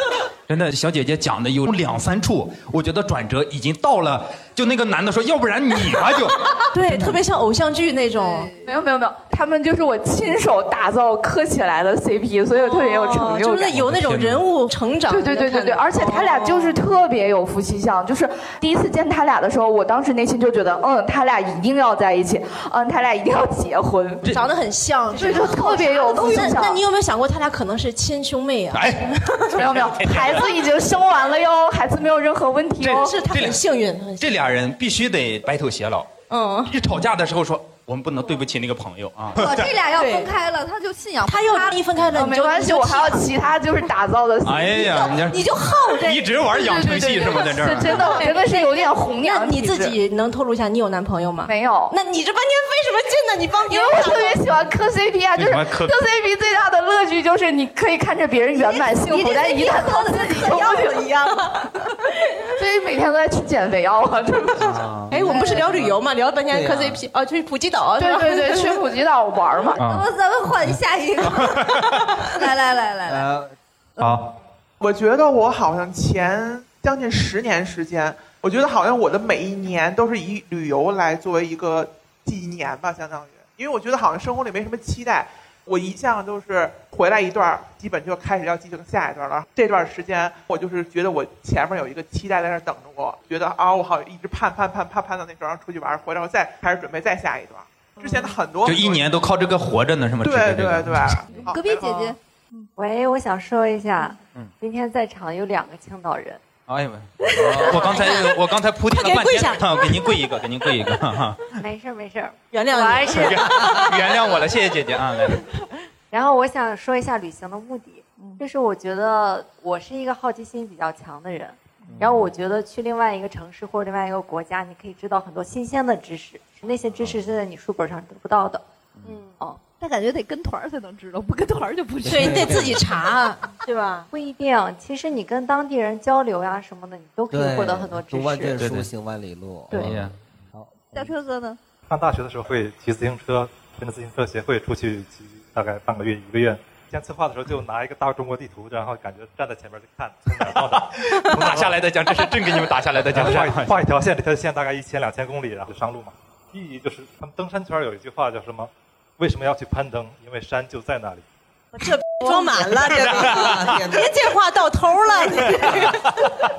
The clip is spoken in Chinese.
真的，小姐姐讲的有两三处，我觉得转折已经到了，就那个男的说，要不然你吧就。 对，特别像偶像剧那种。没有没有没有，他们就是我亲手打造磕起来的 CP，所以我特别有成就感。哦就是有那种人物成长。对对对对对，而且他俩就是特别有夫妻相，就是第一次见他俩的时候，我当时内心就觉得，嗯，他俩一定要在一起，嗯，他俩一定要结婚，长得很像，对，就特别有夫妻那相。那你有没有想过，他俩可能是亲兄妹啊？哎 没 有没有，孩子已经生完了哟，孩子没有任何问题这哦，这俩幸运。这俩人必须得白头偕老。嗯，一吵架的时候说，我们不能对不起那个朋友啊。我这俩要分开了，他就信仰他又哦一分开了呃没关系，我还 有其他就是打造的。哎呀你这你就耗这一直玩养成系是吗在这儿真的真的是有点红那娘你体质自己能透露一下你有男朋友吗？没有。那你这半天为什么进呢？你帮别因人为我打工特别喜欢磕 CP 啊，就是为什么磕磕 CP 最大的乐趣就是你可以看着别人圆满幸 你福，这但一旦磕到得自跟己嗑就药不了一样。 所以每天都在吃减肥药啊，真的。哎，我们不是聊旅游吗？聊了半天对磕呀 CP 哦，去普吉岛是对吧。对对，去 普吉岛玩嘛。啊咱们换下一个，来来来来来，好，我觉得我好像前将近十年时间，我觉得好像我的每一年都是以旅游来作为一个纪年吧，相当于，因为我觉得好像生活里没什么期待，我一向都是回来一段儿，基本就开始要进行下一段了。这段时间我就是觉得我前面有一个期待在那儿等着我，觉得啊，我好像一直盼盼盼盼盼到那时候然后出去玩儿，回来我再开始准备再下一段。之前的很多啊就一年都靠这个活着呢，是吗？对指着对这个对， 隔壁姐姐，喂，我想说一下，今天在场有两个青岛人，哎呀妈呀！我刚才我刚才铺垫了半天，快给跪下啊给您跪一个，给您跪一个，哈哈没事儿没事儿，原谅我还是。原谅我了，谢谢姐姐啊，来来，然后我想说一下旅行的目的，嗯就是我觉得我是一个好奇心比较强的人，然后我觉得去另外一个城市或者另外一个国家，你可以知道很多新鲜的知识，那些知识是在你书本上得不到的。嗯哦，但感觉得跟团儿才能知道，不跟团儿就不知道。对，你得自己 查，啊对吧？不一定，其实你跟当地人交流呀、什么的，你都 可以获得很多知读万卷识。书，行万里路。对嗯小车哥呢？上大学的时候会骑自行车，跟着自行车协会出去骑，大概半个月一个月。先策划的时候就拿一个大中国地图，然后感觉站在前面就 看，从哪儿到哪儿，我打下来再讲，这是真给你们打下来再讲， 画一画一条线，这条线大概一千两千公里，然后就上路嘛。意义就是他们登山圈有一句话叫什么？为什么要去攀登？因为山就在 那里。这 装满了，这里 别这话到头了。